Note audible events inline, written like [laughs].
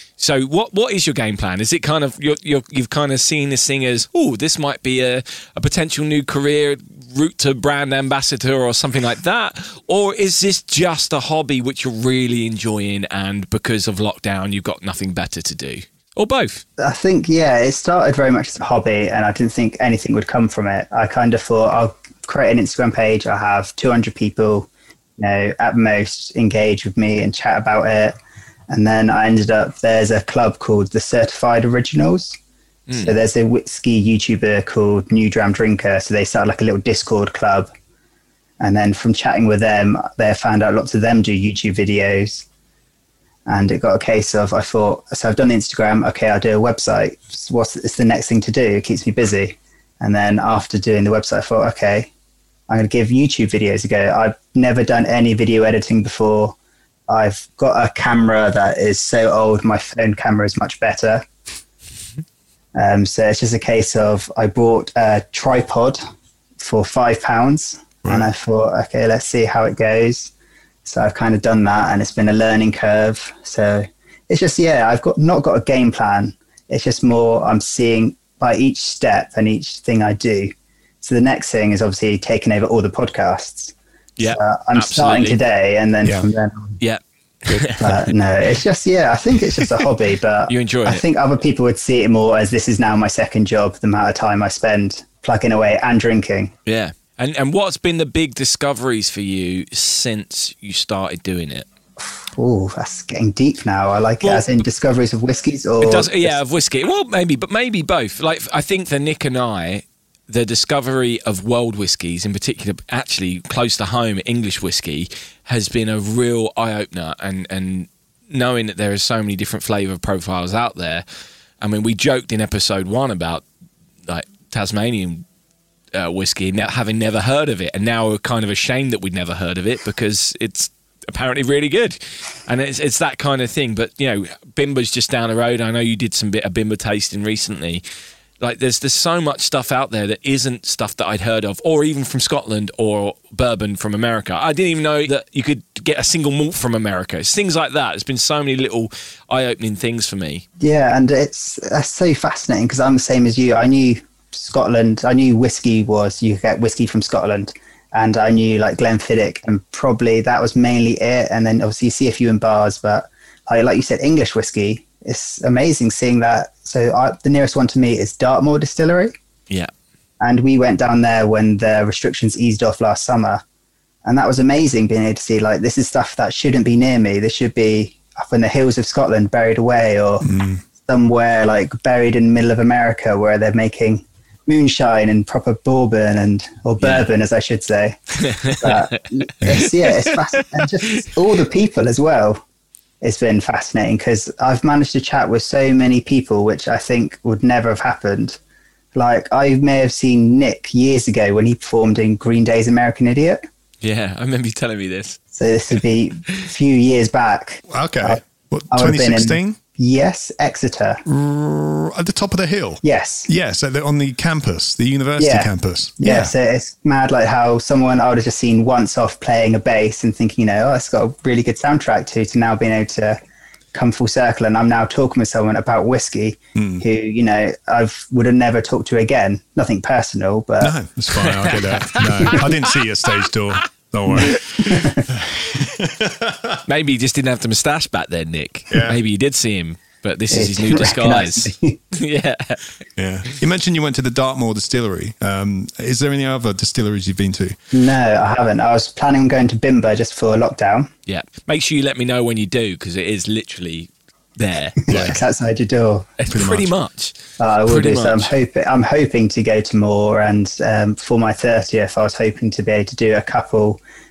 So what what is your game plan? Is it kind of you're, you're, you've kind of seen this thing as oh this might be a, a potential new career route to brand ambassador or something like that, or is this just a hobby which you're really enjoying and because of lockdown you've got nothing better to do, or both? I think yeah, it started very much as a hobby, and I didn't think anything would come from it. I kind of thought I'll create an Instagram page. I'll have 200 people, you know, at most engage with me and chat about it. And then I ended up there's a club called the Certified Originals. So there's a whiskey YouTuber called New Dram Drinker. So they started like a little Discord club. And then from chatting with them, they found out lots of them do YouTube videos and it got a case of I thought so I've done Instagram okay I'll do a website So what's it's the next thing to do it keeps me busy and then after doing the website I thought okay I'm going to give YouTube videos a go I've never done any video editing before I've got a camera that is so old my phone camera is much better um, so it's just a case of I bought a tripod for five pounds and I thought okay let's see how it goes so I've kind of done that, and it's been a learning curve. So it's just yeah, I've got not got a game plan. It's just more I'm seeing by each step and each thing I do. So the next thing is obviously taking over all the podcasts. Yeah, Uh, I'm starting today, and then Yeah. from then. on. Yeah, But no, it's just yeah. I think it's just a [laughs] hobby, but You enjoy I it. think other people would see it more as this is now my second job. The amount of time I spend plugging away and drinking. yeah. And and what's been the big discoveries for you since you started doing it? Oh, that's getting deep now. I like it Well, as in discoveries of whiskies or It does, yeah, of whiskey. Well, maybe, but maybe both. Like, I think the Nick and I, the discovery of world whiskies, in particular, actually close to home, English whiskey, has been a real eye opener. And and knowing that there are so many different flavour profiles out there, I mean, we joked in episode one about like Tasmanian uh, whiskey, now having never heard of it, and now we're kind of ashamed that we'd never heard of it because it's apparently really good, and it's it's that kind of thing. But you know, Bimba's just down the road. I know you did some bit of Bimba tasting recently. Like there's there's so much stuff out there that isn't stuff that I'd heard of, or even from Scotland or bourbon from America. I didn't even know that you could get a single malt from America. It's things like that. There's been so many little eye-opening things for me. Yeah, and it's that's so fascinating because I'm the same as you. I knew Scotland. I knew whiskey was you could get whiskey from Scotland, and I knew like Glenfiddich, and probably that was mainly it. And then obviously you see a few in bars, but like, like you said, English whiskey. It's amazing seeing that. So I, the nearest one to me is Dartmoor Distillery, Yeah, and we went down there when the restrictions eased off last summer, and that was amazing being able to see like this is stuff that shouldn't be near me. This should be up in the hills of Scotland, buried away, or somewhere like buried in the middle of America where they're making moonshine and proper bourbon and or bourbon as I should say. but it's, yeah, it's fascinating. And just all the people as well. It's been fascinating because I've managed to chat with so many people, which I think would never have happened. Like I may have seen Nick years ago when he performed in Green Day's American Idiot. yeah. I remember you telling me this. So this would be a few years back. Okay. What, I would have been in- 2016? Yes, Exeter. At the top of the hill? Yes. Yes, at the- on the campus, the university Yeah. campus. Yeah, so it's mad like how someone I would have just seen once off playing a bass and thinking, you know, oh, it's got a really good soundtrack to, to now being able to come full circle. And I'm now talking with someone about whiskey who, you know, I would have never talked to again. Nothing personal, but No, it's fine. I'll get that. No, I didn't see your stage door. Don't worry. Maybe he just didn't have the moustache back then, Nick. Yeah. Maybe you did see him but this is his It new didn't disguise. recognise me. [laughs] [laughs] yeah. Yeah. You mentioned you went to the Dartmoor distillery. Um, is there any other distilleries you've been to? no, I haven't. I was planning on going to Bimba just for lockdown. Yeah. Make sure you let me know when you do because it is literally there. [laughs] Yeah. It's outside your door. [laughs] It's Pretty pretty, much. Uh, I will Pretty do so. I'm much. hoping I'm hoping to go to more, and um, for my thirtieth, I was hoping to be able to do a couple.